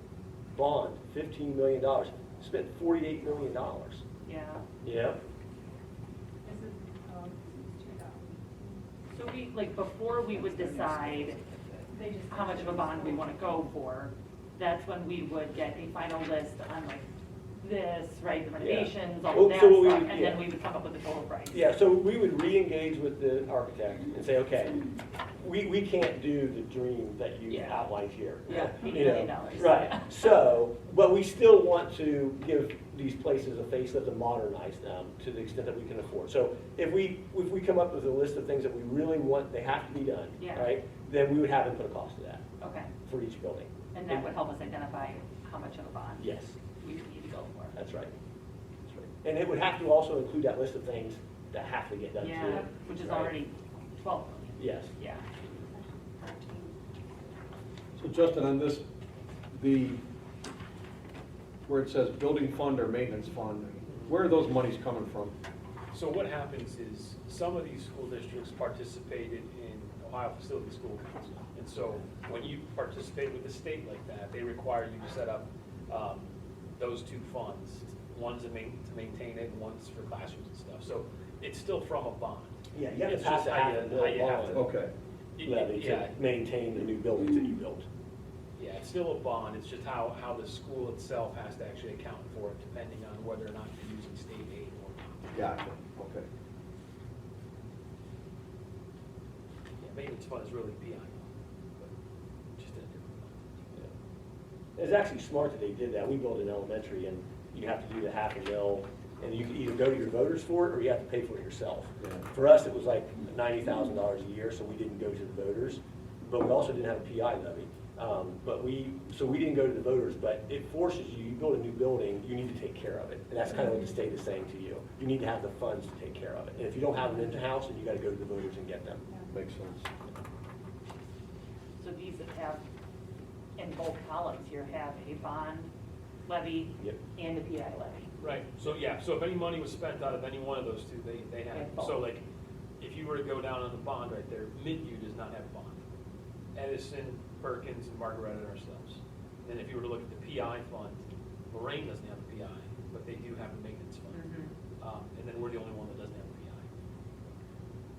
Bond, fifteen million dollars. Spent forty-eight million dollars. yeah. Yeah. This is, um, this is two thousand. So we, like, before we would decide They just. how much of a bond we want to go for, that's when we would get a final list on like this, right, the renovations, all Oh, of that so what we stuff, would- and then yeah. we would come up with the total price. Yeah, so we would re-engage with the architect and say, okay, we, we can't do the dream that you Yeah. outlined here. Yeah, You $80 million. know, Right, so, but we still want to give these places a facelift and modernize them to the extent that we can afford. So if we, if we come up with a list of things that we really want, they have to be done, Yeah. right? Then we would have them put a cost to that. Okay, for each building. and that would help us identify how much of a bond Yes, we would need to go for. that's right. That's right. And it would have to also include that list of things that have to get done too. Yeah, which is right? already twelve million, Yes. yeah. So Justin, on this, the, where it says building fund or maintenance fund, where are those monies coming from? So what happens is, some of these school districts participated in Ohio Facility School Council. And so when you participate with the state like that, they require you to set up um, those two funds. One's to main- to maintain it, and one's for classrooms and stuff. So it's still from a bond. Yeah, you have to It's pass just a how half you- a how you million have bond. to- Okay, Y- y- Levy yeah. to maintain the new buildings that you built. Yeah, it's still a bond, it's just how, how the school itself has to actually account for it, depending on whether or not you're using state aid or not. gotcha, okay. Yeah, Maintenance fund is really PI, but just in a different fund. It's actually smart that they did that. We built an elementary and you have to do the half a mil and you can either go to your voters for it or you have to pay for it yourself. Yeah. For us, it was like ninety thousand dollars a year, so we didn't go to the voters, but we also didn't have a PI levy. Um, but we, so we didn't go to the voters, but it forces you, you build a new building, you need to take care of it. And that's kind of what the state is saying to you. You need to have the funds to take care of it. And if you don't have them in-house, then you gotta go to the voters and get them. Makes sense. So these that have, in both columns here, have a bond levy Yep. and a PI levy. Right, so yeah, so if any money was spent out of any one of those two, they, they They have, have both. so like, if you were to go down on the bond right there, Midview does not have a bond. Edison, Perkins, and Margaret and ourselves. Then if you were to look at the PI fund, Lorraine doesn't have a PI, but they do have a maintenance fund. Mm-hmm. Um, and then we're the only one that doesn't have